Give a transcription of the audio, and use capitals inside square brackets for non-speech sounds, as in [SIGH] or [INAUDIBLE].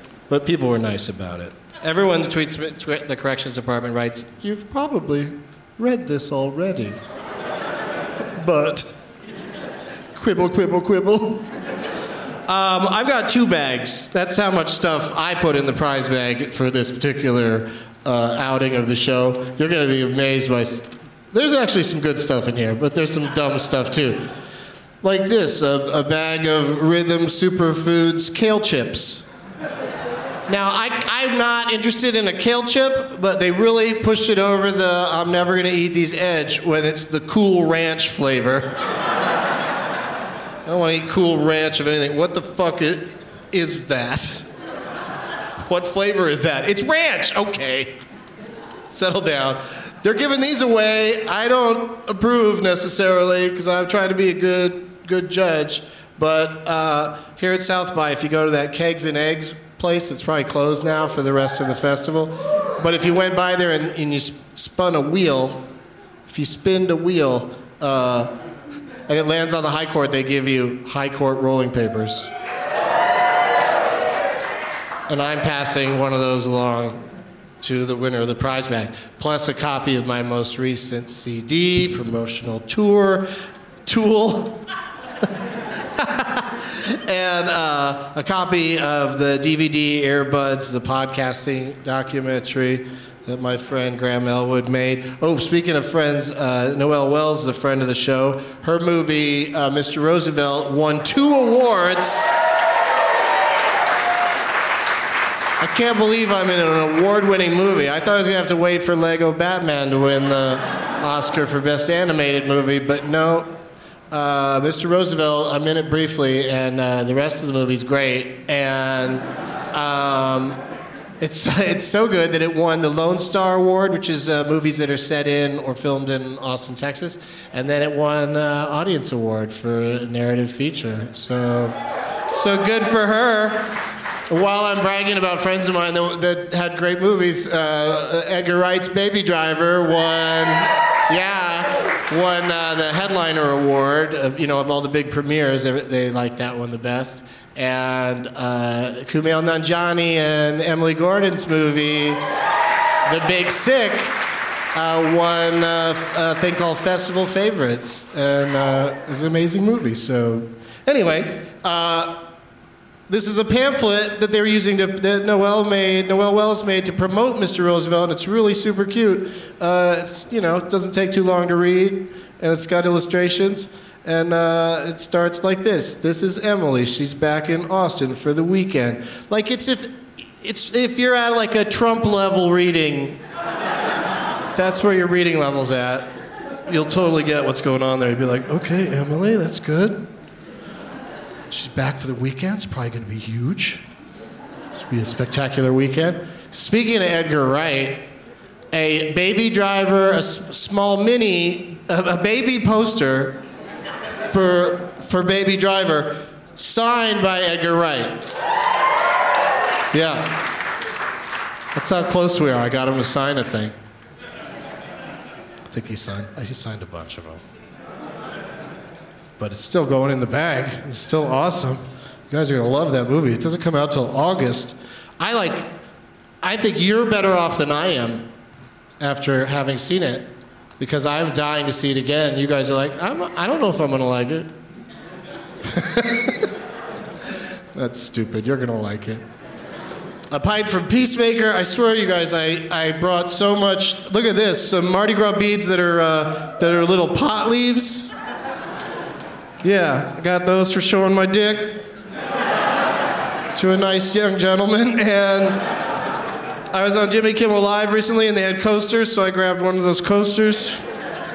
But people were nice about it. Everyone that tweets twi- the corrections department writes, You've probably read this already but quibble, quibble, quibble. Um, I've got two bags. That's how much stuff I put in the prize bag for this particular uh, outing of the show. You're going to be amazed by. S- there's actually some good stuff in here, but there's some dumb stuff too. Like this a, a bag of Rhythm Superfoods kale chips. Now, I, I'm not interested in a kale chip, but they really pushed it over the I'm never going to eat these edge when it's the cool ranch flavor. I don't want to eat cool ranch of anything. What the fuck i- is that? What flavor is that? It's ranch. Okay. [LAUGHS] Settle down. They're giving these away. I don't approve necessarily because I'm trying to be a good good judge. But uh, here at South by, if you go to that Kegs and Eggs place, it's probably closed now for the rest of the festival. But if you went by there and, and you sp- spun a wheel, if you spin a wheel uh, and it lands on the high court, they give you high court rolling papers. And I'm passing one of those along to the winner of the prize bag, plus a copy of my most recent CD, promotional tour, Tool, [LAUGHS] and uh, a copy of the DVD Earbuds, the podcasting documentary that my friend Graham Elwood made. Oh, speaking of friends, uh, Noelle Wells is a friend of the show. Her movie, uh, Mr. Roosevelt, won two awards. I can't believe I'm in an award winning movie. I thought I was going to have to wait for Lego Batman to win the Oscar for Best Animated Movie, but no. Uh, Mr. Roosevelt, I'm in it briefly, and uh, the rest of the movie's great. And um, it's, [LAUGHS] it's so good that it won the Lone Star Award, which is uh, movies that are set in or filmed in Austin, Texas. And then it won uh, Audience Award for a narrative feature. So, so good for her. While I'm bragging about friends of mine that, that had great movies, uh, Edgar Wright's Baby Driver won, yeah, won uh, the headliner award. Of, you know, of all the big premieres, they, they liked that one the best. And uh, Kumail Nanjiani and Emily Gordon's movie, The Big Sick, uh, won uh, a thing called Festival Favorites, and uh, it's an amazing movie. So, anyway. Uh, this is a pamphlet that they're using to, that Noel made, Noel Wells made to promote Mr. Roosevelt, and it's really super cute. Uh, it's, you know, it doesn't take too long to read, and it's got illustrations. And uh, it starts like this: This is Emily. She's back in Austin for the weekend. Like it's if, it's if you're at like a Trump level reading, that's where your reading level's at. You'll totally get what's going on there. You'd be like, okay, Emily, that's good. She's back for the weekend. It's probably going to be huge. It's going to be a spectacular weekend. Speaking of Edgar Wright, a baby driver, a s- small mini, a, a baby poster for, for Baby Driver, signed by Edgar Wright. Yeah. That's how close we are. I got him to sign a thing. I think he signed, he signed a bunch of them but it's still going in the bag. It's still awesome. You guys are gonna love that movie. It doesn't come out till August. I like. I think you're better off than I am after having seen it, because I'm dying to see it again. You guys are like, I'm, I don't know if I'm gonna like it. [LAUGHS] That's stupid. You're gonna like it. A pipe from Peacemaker. I swear, you guys, I, I brought so much. Look at this. Some Mardi Gras beads that are uh, that are little pot leaves. Yeah, I got those for showing my dick to a nice young gentleman. And I was on Jimmy Kimmel Live recently and they had coasters, so I grabbed one of those coasters. [LAUGHS]